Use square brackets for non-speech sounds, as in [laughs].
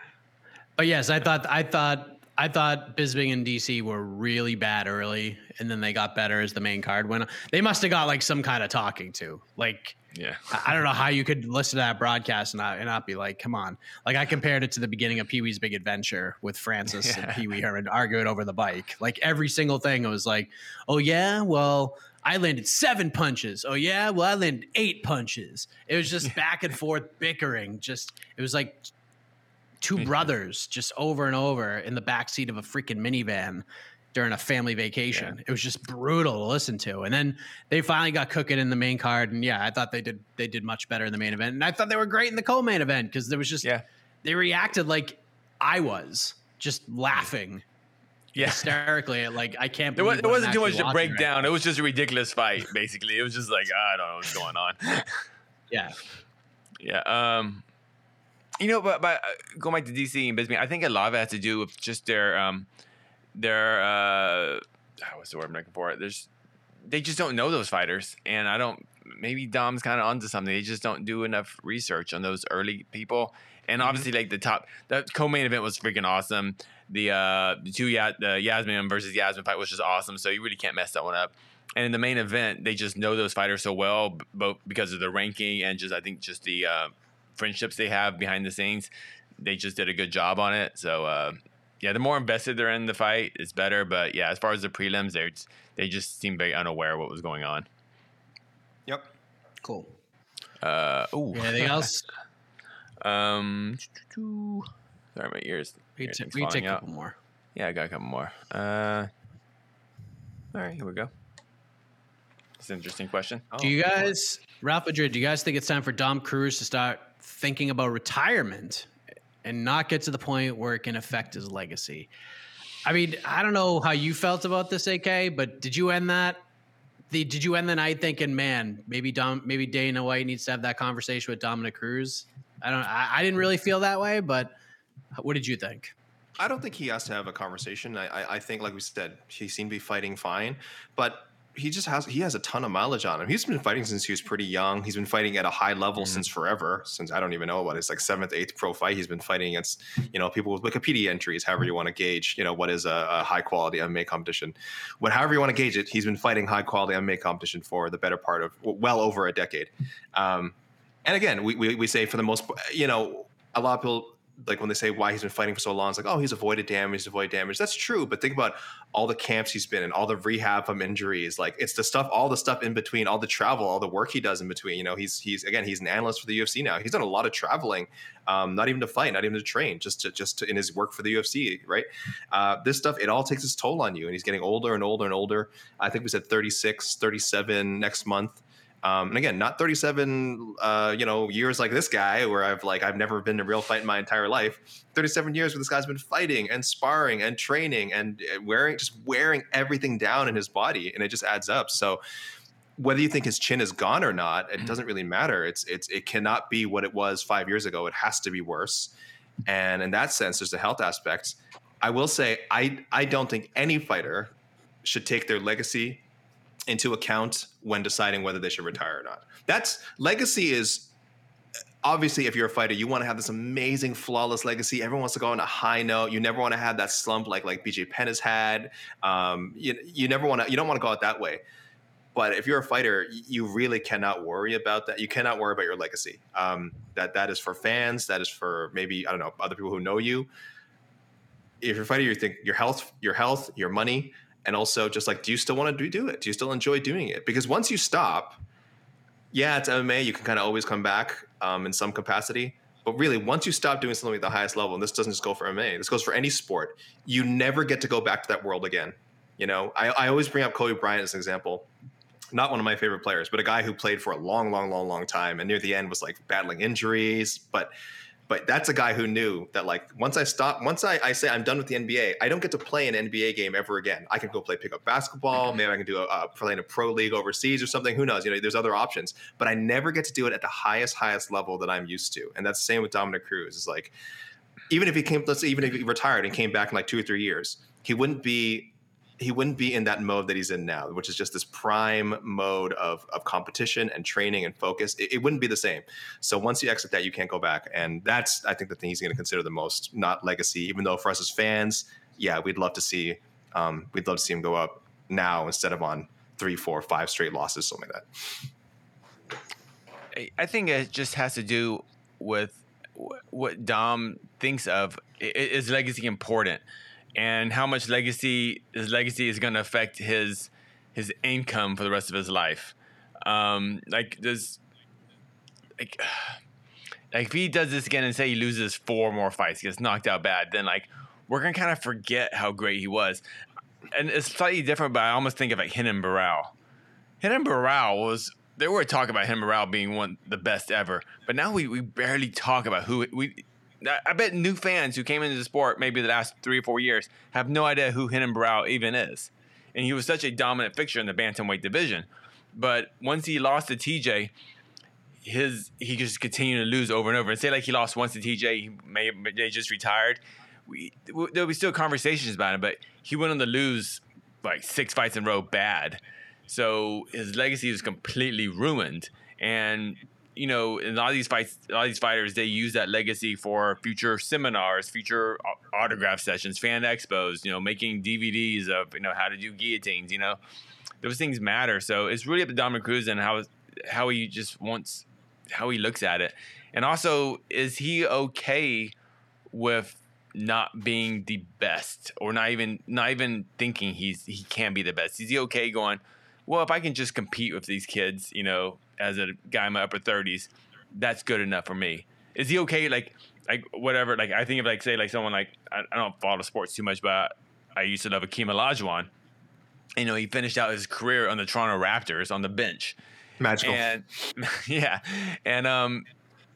But yes, I thought I thought I thought Bisping and DC were really bad early, and then they got better as the main card went. on. They must have got like some kind of talking to. Like Yeah. I don't know how you could listen to that broadcast and not, and not be like, come on. Like I compared it to the beginning of Pee Wee's Big Adventure with Francis yeah. and Pee Wee Herman arguing over the bike. Like every single thing, it was like, oh yeah, well, I landed seven punches. Oh yeah, well, I landed eight punches. It was just [laughs] back and forth bickering. Just it was like two mm-hmm. brothers just over and over in the back seat of a freaking minivan during a family vacation. Yeah. It was just brutal to listen to. And then they finally got cooking in the main card. And yeah, I thought they did they did much better in the main event. And I thought they were great in the co-main event because there was just yeah. they reacted like I was just laughing. Yeah. hysterically like I can't. There, was, wasn't too much to break down. It was just a ridiculous fight, basically. It was just like I don't know what's going on. [laughs] yeah, yeah. Um, you know, but but uh, going back to DC and Bisping, I think a lot of it has to do with just their um, they're uh, ah, what's the word I'm looking for? There's they just don't know those fighters, and I don't. Maybe Dom's kind of onto something. They just don't do enough research on those early people. And mm-hmm. obviously, like the top, the co-main event was freaking awesome. The uh, the two ya- the Yasmin versus Yasmin fight was just awesome. So you really can't mess that one up. And in the main event, they just know those fighters so well, both because of the ranking and just I think just the uh, friendships they have behind the scenes. They just did a good job on it. So uh, yeah, the more invested they're in the fight, it's better. But yeah, as far as the prelims, they they just seem very unaware of what was going on. Yep. Cool. Uh, ooh. Anything [laughs] else? um, sorry, my ears. We, t- we take a couple more. Yeah, I got a couple more. Uh, all right, here we go. It's an interesting question. do you guys, Ralph Madrid, do you guys think it's time for Dom Cruz to start thinking about retirement and not get to the point where it can affect his legacy. I mean, I don't know how you felt about this, AK, but did you end that? The, did you end the night thinking, man, maybe Dom, maybe Dana White needs to have that conversation with Dominick Cruz? I don't. I, I didn't really feel that way, but what did you think? I don't think he has to have a conversation. I, I, I think, like we said, he seemed to be fighting fine, but he just has he has a ton of mileage on him. He's been fighting since he was pretty young. He's been fighting at a high level mm-hmm. since forever. Since I don't even know what his like seventh, eighth pro fight. He's been fighting against you know people with Wikipedia entries, however you want to gauge you know what is a, a high quality MMA competition. What however you want to gauge it, he's been fighting high quality MMA competition for the better part of well over a decade. Um, and again, we, we we say for the most you know a lot of people like when they say why he's been fighting for so long, it's like, oh, he's avoided damage, avoided damage. That's true, but think about all the camps he's been in, all the rehab from injuries. Like it's the stuff, all the stuff in between, all the travel, all the work he does in between. You know, he's he's again, he's an analyst for the UFC now. He's done a lot of traveling, um, not even to fight, not even to train, just to just to, in his work for the UFC. Right, uh, this stuff it all takes its toll on you, and he's getting older and older and older. I think we said 36, 37 next month. Um, and again, not 37, uh, you know, years like this guy where I've like I've never been in a real fight in my entire life. 37 years where this guy's been fighting and sparring and training and uh, wearing just wearing everything down in his body, and it just adds up. So whether you think his chin is gone or not, it mm-hmm. doesn't really matter. It's it's it cannot be what it was five years ago. It has to be worse. And in that sense, there's the health aspects. I will say I I don't think any fighter should take their legacy into account when deciding whether they should retire or not. That's legacy is obviously if you're a fighter, you want to have this amazing, flawless legacy. Everyone wants to go on a high note. You never want to have that slump like like BJ Penn has had. Um, you you never want to you don't want to go out that way. But if you're a fighter, you really cannot worry about that. You cannot worry about your legacy. Um, that that is for fans. That is for maybe I don't know other people who know you. If you're a fighter, you think your health, your health, your money and also just like do you still want to do it? Do you still enjoy doing it? Because once you stop yeah it's mma you can kind of always come back um, in some capacity. But really once you stop doing something at the highest level and this doesn't just go for mma this goes for any sport you never get to go back to that world again you know? I, I always bring up kobe bryant as an example. Not one of my favorite players but a guy who played for a long long long long time and near the end was like battling injuries but but that's a guy who knew that like once I stop, once I, I say I'm done with the NBA, I don't get to play an NBA game ever again. I can go play pickup basketball. Mm-hmm. Maybe I can do a, a play in a pro league overseas or something. Who knows? You know, there's other options. But I never get to do it at the highest, highest level that I'm used to. And that's the same with Dominick Cruz. Is like even if he came, let's say even if he retired and came back in like two or three years, he wouldn't be he wouldn't be in that mode that he's in now, which is just this prime mode of, of competition and training and focus. It, it wouldn't be the same. So once you exit that, you can't go back. And that's, I think, the thing he's going to consider the most, not legacy. Even though for us as fans, yeah, we'd love to see, um, we'd love to see him go up now instead of on three, four, five straight losses, something like that. I- I think it just has to do with what Dom thinks of. Is legacy important, and how much legacy his legacy is going to affect his his income for the rest of his life? Um, like does like [sighs] like if he does this again and say he loses four more fights, gets knocked out bad, then like we're gonna kind of forget how great he was. And it's slightly different, but I almost think of like Renan. Renan Barao was there were talk about Renan Barao being one the best ever, but now we, we barely talk about who we. I- bet new fans who came into the sport maybe the last three or four years have no idea who Renan Barao even is, and he was such a dominant fixture in the bantamweight division. But once he lost to TJ, his he just continued to lose over and over. And say like he lost once to TJ, he may they just retired. We there'll be still conversations about him, but he went on to lose like six fights in a row bad. So his legacy was completely ruined. And you know, in a lot of these fights, a lot of these fighters, they use that legacy for future seminars, future autograph sessions, fan expos. You know, making DVDs of you know how to do guillotines. You know, those things matter. So it's really up to Dominick Cruz and how how he just wants how he looks at it, and also is he okay with not being the best or not even not even thinking he's he can be the best? Is he okay going? Well, if I can just compete with these kids, you know, as a guy in my upper thirties, that's good enough for me. Is he okay? Like, like whatever. Like I think of like say like someone like I, I don't follow sports too much, but I used to love Akeem Olajuwon you know, he finished out his career on the Toronto Raptors on the bench. Magical. And [laughs] yeah, and um,